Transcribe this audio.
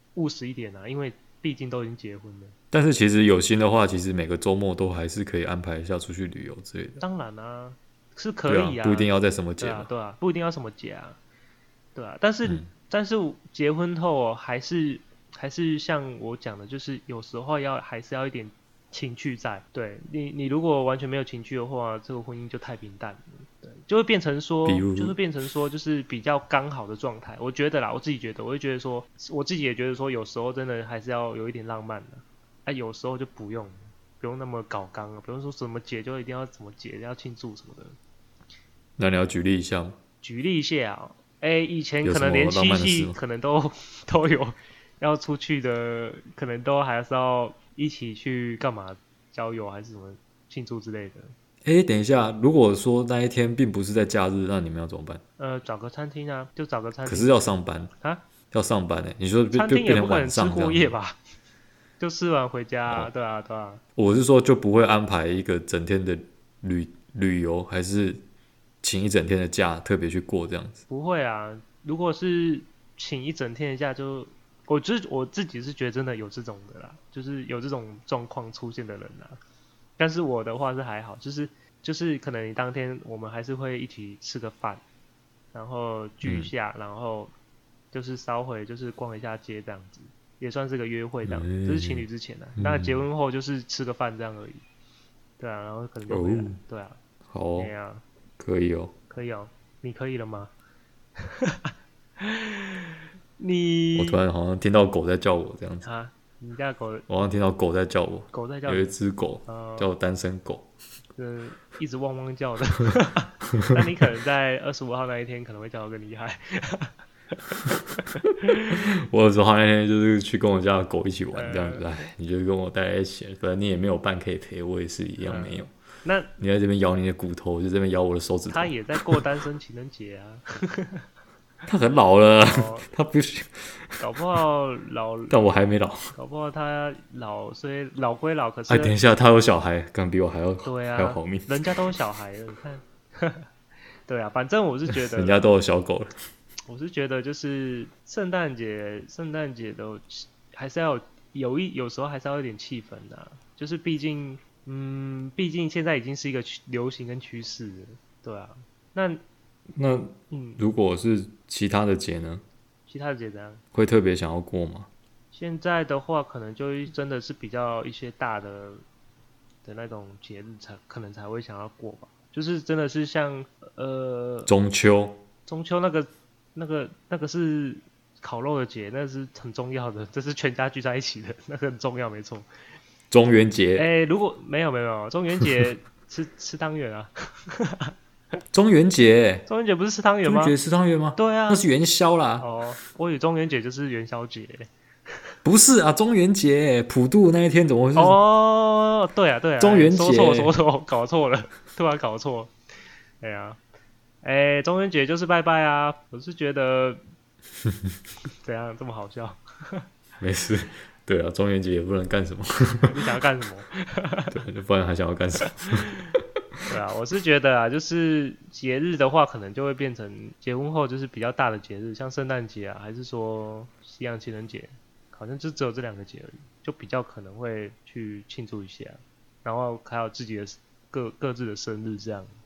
务实一点啊，因为毕竟都已经结婚了。但是其实有心的话，其实每个周末都还是可以安排一下出去旅游之类的。当然啊，是可对以啊，不一定要在什么对节啊嘛。，对啊，不一定要什么节啊，对啊。但是、嗯但是结婚后哦还是还是像我讲的，就是有时候要还是要一点情趣在。对你，你如果完全没有情趣的话，这个婚姻就太平淡了。对，就会变成说，比如就是变成说，就是比较刚好的状态。我觉得啦，我自己觉得，我就觉得说，我自己也觉得说，有时候真的还是要有一点浪漫的，啊，有时候就不用了，不用那么搞刚了，不用说什么节就一定要怎么节要庆祝什么的。那你要举例一下吗？举例一下啊，哎，以前可能有连什么浪七漫的事夕吗可能都 都有要出去的，可能都还是要一起去干嘛郊游还是什么庆祝之类的。哎、等一下，如果说那一天并不是在假日，那你们要怎么办？呃，找个餐厅啊，就找个餐可厅，是要上班啊，要上班哎、你说就餐就厅变也不成可能晚吃上这过样夜子。吧？就吃完回家啊、哦对啊，对啊，我是说就不会安排一个整天的旅旅游，还是请一整天的假特别去过这样子。不会啊。如果是请一整天的假就，我自我自己是觉得真的有这种的啦，就是有这种状况出现的人啦、但是我的话是还好，就是就是可能你当天我们还是会一起吃个饭，然后聚一嗯下，然后就是稍微就是逛一下街这样子，也算是个约会这样子。嗯这是情侣之前的、啊那结婚后就是吃个饭这样而已。对啊，然后可能就回来。哦对啊，好对哦，啊，可以哦。可以哦，你可以了 吗？你我突然好像听到狗在叫我这样子，啊，你家狗我好像听到狗在叫我，狗在叫有一只狗呃，叫单身狗。呃，一直汪汪 叫的。 那你可能在二十五号那一天可能会叫得更厉害。我有时候那天就是去跟我家的狗一起玩呃这样子，哎，你就跟我待在一起，反正你也没有伴可以陪，我也是一样没有。那你在这边咬你的骨头，我就这边咬我的手指头他。也在过单身情人节 啊，它很老了，哦， 它不是，搞不好老，但我还没老。搞不好他老，所以老归老，可是哎，等一下，它有小孩，刚比我还要对还要啊好命，，人家都有小孩了，你看， 对啊，反正我是觉人得，家都有小狗了。我是觉得就是圣诞节，圣诞节的还是要有有一有时候还是要有点气氛的啊、就是毕竟，嗯，毕竟现在已经是一个趋流行跟趋势了，对啊，那那嗯，如果是其他的节呢，其他的节怎样？会特别想要过吗？现在的话，可能就真的是比较一些大的的那种节日才可能才会想要过吧，就是真的是像呃中秋，中秋那个那个那个是烤肉的节，那是很重要的，这是全家聚在一起的，那个很重要，没错。中元节，哎、如果没有没有没有中元节吃 吃汤圆啊，中元节，中元节不是吃汤圆中吗元？节吃汤圆吗？对啊那，是元宵啦，哦，我以为中元节就是元宵节。不是啊，中元节，普渡那一天怎么会是？哦，对啊，对啊，中元节说错说错，搞错了，突然搞错。哎呀、哎、中元节就是拜拜啊！我是觉 得怎样这么好笑？没事，对啊，中元节也不能干什么， 你想要干什么？对，不然还想要干什么？对啊，我是觉得啊，就是节日的话，可能就会变成结婚后就是比较大的节日，像圣诞节啊，还是说西洋情人节，好像就只有这两个节而已，就比较可能会去庆祝一下，然后还有自己的各各自的生日这样。